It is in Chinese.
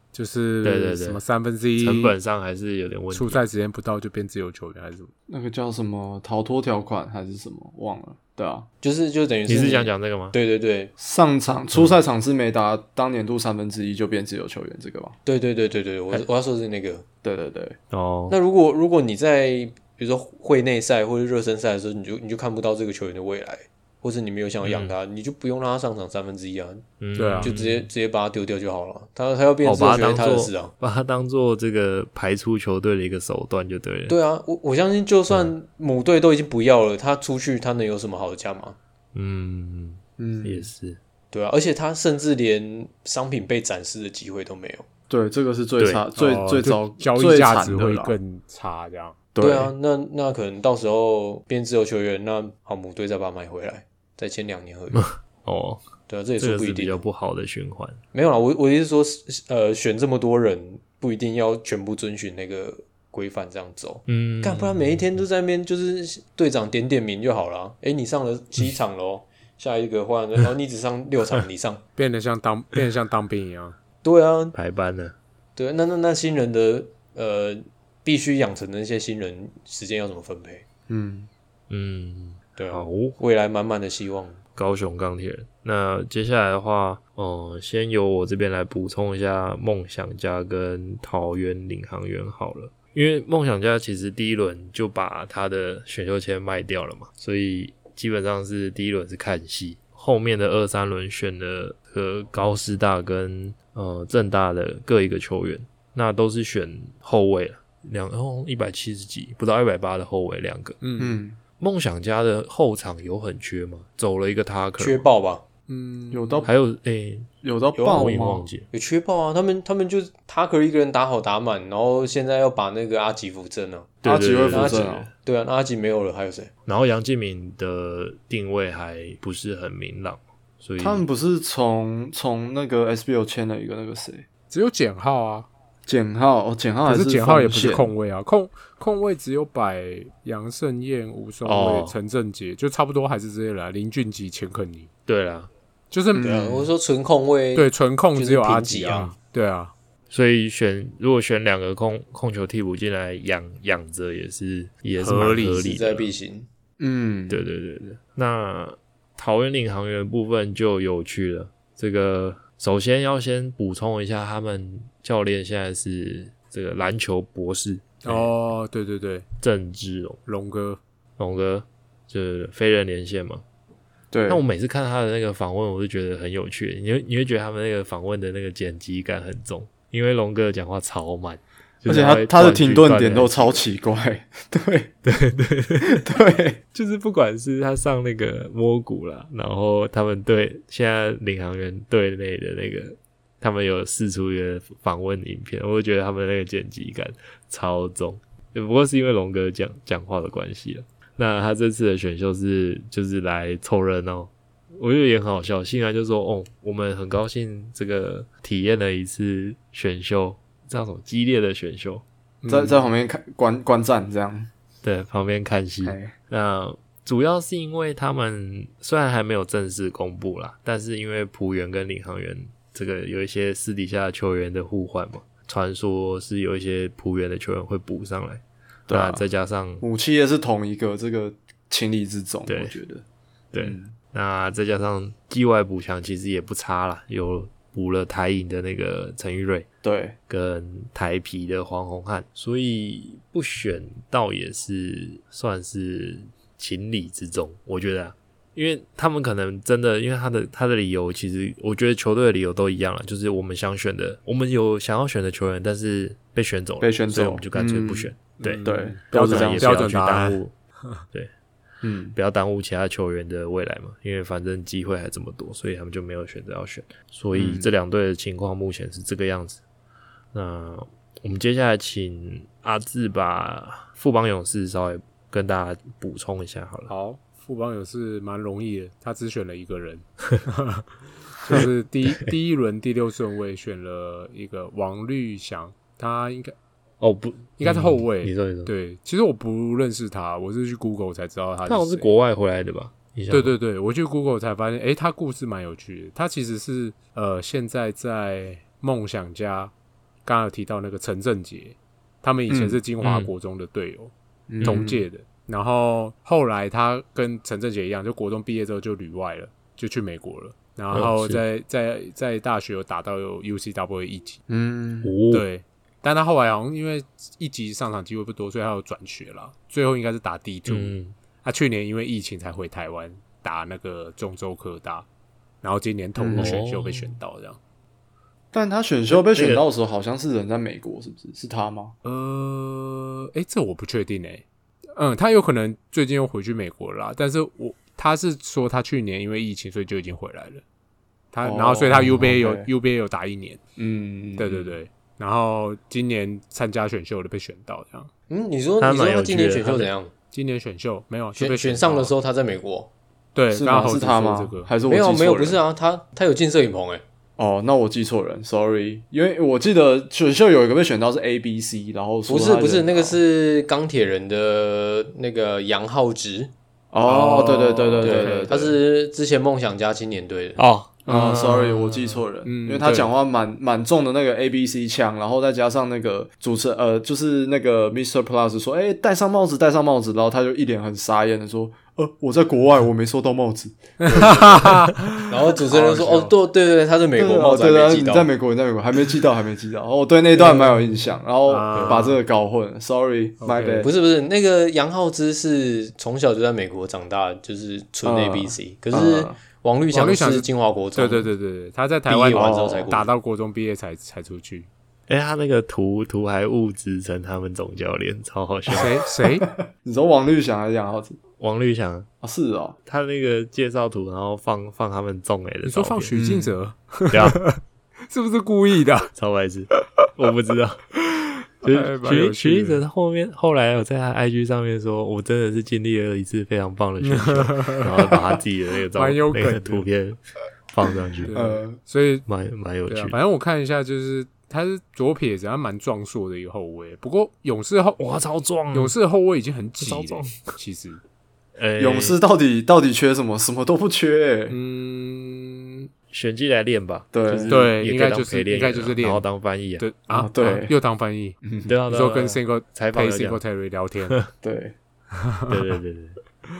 就是对对对什么三分之嗯一成本上还是有点问出题。赛时间不到就变自由球员还是什么？那个叫什么逃脱条款还是什么忘了？对啊，就是就等于你是是想？讲这个吗？对对对上场初赛场次没达当年度三分之一就变自由球员，这个吧？对对对对对，我我要说的是那个。对对对，哦，那如果如果你在比如说会内赛或者热身赛的时候，你就你就看不到这个球员的未来，或者你没有想要养他，你就不用让他上场三分之一啊，嗯对啊就直接直接把他丢掉就好了。他他要变哦，自由把球它员他当的事啊做。把它当做这个排出球队的一个手段就对了。对啊，我我相信就算母队都已经不要了，他出去他能有什么好的价码？嗯，嗯，也是，对啊，而且他甚至连商品被展示的机会都没有。对，这个是最对差、最哦最就糟、交易最价惨值的会啦更差这样。对对啊，，那那可能到时候变自由球员，那好母队再把他买回来，再签 两年合约。哦，对啊，这也这说个不一是比定较。不好的循环。没有啦，我我的意思是说，呃，选这么多人，不一定要全部遵循那个规范这样走，嗯，干、不然每一天都在那边就是队长点点名就好了。诶，你上了七场喽，下一个换，然后你只上六场，你 上。变得像当变得像当兵一样，对啊，排班呢？对啊，那那那新人的呃必须养成的那些新人，时间要怎么分配？嗯，嗯，对啊好，，未来满满的希望。高雄钢铁人。那接下来的话，嗯，先由我这边来补充一下梦想家跟桃园领航员好了，因为梦想家其实第一轮就把他的选秀签卖掉了嘛，所以基本上是第一轮是看戏，后面的二三轮选了和高师大跟呃正大的各一个球员，那都是选后卫了，两 哦一百七十几不到一百八的后卫两个。嗯嗯，梦想家的后场有很缺吗？走了一个 Tucker，缺爆吧，嗯，有到还有诶、有到有爆我也忘吗？记了。有缺爆啊！他们他们就是塔克一个人打好打满，然后现在要把那个阿吉扶正了、对阿吉对会对扶对正啊，对啊，那阿吉没有了，还有谁？然后杨敬敏的定位还不是很明朗，所以他们不是从从那个 SBO 签了一个那个谁只有简浩啊，简浩哦，简浩还可是简浩也不锋是线控卫啊，控控卫只有摆杨胜燕、吴松伟哦、陈正杰，就差不多还是这些人啊，林俊杰、钱肯尼，对啦，就是对嗯啊，我说纯控卫，对，纯控只有阿吉就是平啊，对啊，所以选如果选两个控控球替补进来养养着也是也是蛮合合理理势的在。必行。嗯，对对对对，那桃园领航员的部分就有趣了。这个首先要先补充一下，他们教练现在是这个篮球博士哦，对对对，郑芝龙龙哥，龙哥，就是飞人连线嘛。对，那我每次看他的那个访问，我就觉得很有趣，你会你会觉得他们那个访问的那个剪辑感很重，因为龙哥讲话超慢，就而是且会他他的断句停顿断点得都很超奇怪， 对对对对，就是不管是他上那个摸骨啦，然后他们对现在领航员队内的那个，他们有试出一个访问影片，我就觉得他们那个剪辑感超重，只不过是因为龙哥讲讲话的关系了。那他这次的选秀是就是来凑热闹，我觉得也很好笑。欣然就说：“哦，我们很高兴这个体验了一次选秀，这样什么激烈的选秀，嗯在在旁边看观观战这样，对，旁边看嗯戏。”哎，那主要是因为他们虽然还没有正式公布啦，但是因为浦原跟领航员这个有一些私底下球员的互换嘛，传说是有一些浦原的球员会补上来，对啊那再加上武器也是同一个，这个情理之中，对我觉得，对，嗯那再加上季外补强其实也不差啦，有补了台影的那个陈玉瑞。对，跟台皮的黄宏汉，所以不选倒也是算是情理之中，我觉得、啊，因为他们可能真的，因为他的他的理由，其实我觉得球队的理由都一样了，就是我们想选的，我们有想要选的球员，但是被选走了，被选走所以我们就干脆不嗯选，对嗯对都标是准这样也不标要准去答耽案，误，嗯，不要耽误其他球员的未来嘛，因为反正机会还这么多，所以他们就没有选择要选。所以嗯这两队的情况目前是这个样子。那我们接下来请阿志把富邦勇士稍微跟大家补充一下好了。好，富邦勇士蛮容易的，他只选了一个人，就是第一第一轮第六顺位选了一个王绿翔，他应该哦，不，应该是后卫嗯你说你说，，对，其实我不认识他，我是去 Google 才知道他他是好像是谁国外回来的吧？印象对，对对，我去 Google 才发现，诶，他故事蛮有趣的。他其实是呃，现在在梦想家，刚刚有提到那个陈正杰，他们以前是金华嗯嗯国中的队友，嗯同届的。然后后来他跟陈正杰一样，就国中毕业之后就旅外了，就去美国了。然后嗯是在、在在大学有打到有 UCW E 一级，嗯，哦，对。但他后来好像因为一级上场机会不多，所以他有转学了。最后应该是打 D two，、嗯，他去年因为疫情才回台湾打那个中州科大，然后今年投入嗯选秀被哦选到这样。但他选秀被选到的时候，好像是人在美国，是不是？是他吗？呃，诶，这我不确定诶。嗯，他有可能最近又回去美国了啦，但是我他是说他去年因为疫情，所以就已经回来了。他、哦然后所以他 UBA 有、 OK UBA 有打一年，嗯，对对，对。然后今年参加选秀的被选到这样，嗯，你说他你说蛮有他今年趣的选秀他怎样？今年选秀没有就被选选上的时候，候他在美国，对，是刚吗？好是他这吗个？还是我没有记错没有，人不是啊，他他有进摄影棚哎，哦，那我记错人，sorry，因为我记得选秀有一个被选到是 A B C，然后说不是他不是，人那个是钢铁人的那个杨浩直，哦，对对对对对对，他是之前梦想家青年队的，哦，啊、嗯 s o r r y 我记错人，嗯因为他对讲话蛮蛮重的那个 A B C 腔，然后再加上那个主持呃，就是那个 Mr. Plus 说，哎、戴上帽子，戴上帽子，然后他就一脸很傻眼的说，呃，我在国外，我没收到帽子，然后主持人说：“好好哦笑，对对对，他 是美国帽子还对啊，没你寄到。在美国，你在美国还没寄到，还 没寄到，哦，对那一段蛮有印象，然后啊把这个搞混了，Sorry，my OK， bad，啊不是不是，那个杨浩之是从小就在美国长大，就是纯嗯 A B C、可是嗯王绿王翔绿翔是是金华国中，对对对对对，他在台毕湾业完之后才过去。打到国中毕业才才出去。哎、他那个图图还误指成他们总教练，超 好笑。谁 谁？你说王绿翔还是杨浩子王绿翔啊？是哦，他那个介绍图，然后放放他们中哎的你说照放片，许晋哲对啊，嗯 是不是故意的？超白痴，我不知 道。就还是哎蛮有徐趣徐的一哲后面后来有在他 IG 上面说，我真的是经历了一次非常棒的 选秀，然后把他自己的那个照蛮有那梗个的图片放上去，对呃， 所以蛮蛮有对趣啊，的。反正我看一下，就是他是左撇子，他蛮壮硕的一个后卫。不过勇士后哇，超壮！勇士的后卫已经很挤超壮了，其实， 呃勇士到底到底缺什么？什么都不缺、欸，嗯，选季来练吧，对就是对也可以应该当就是陪练应该员啊就是练然后当翻译啊，对啊啊，对啊又当翻译，对啊，你对啊说对啊跟 Single 采访配有 Single 讲 Terry 聊天 对。对对对对，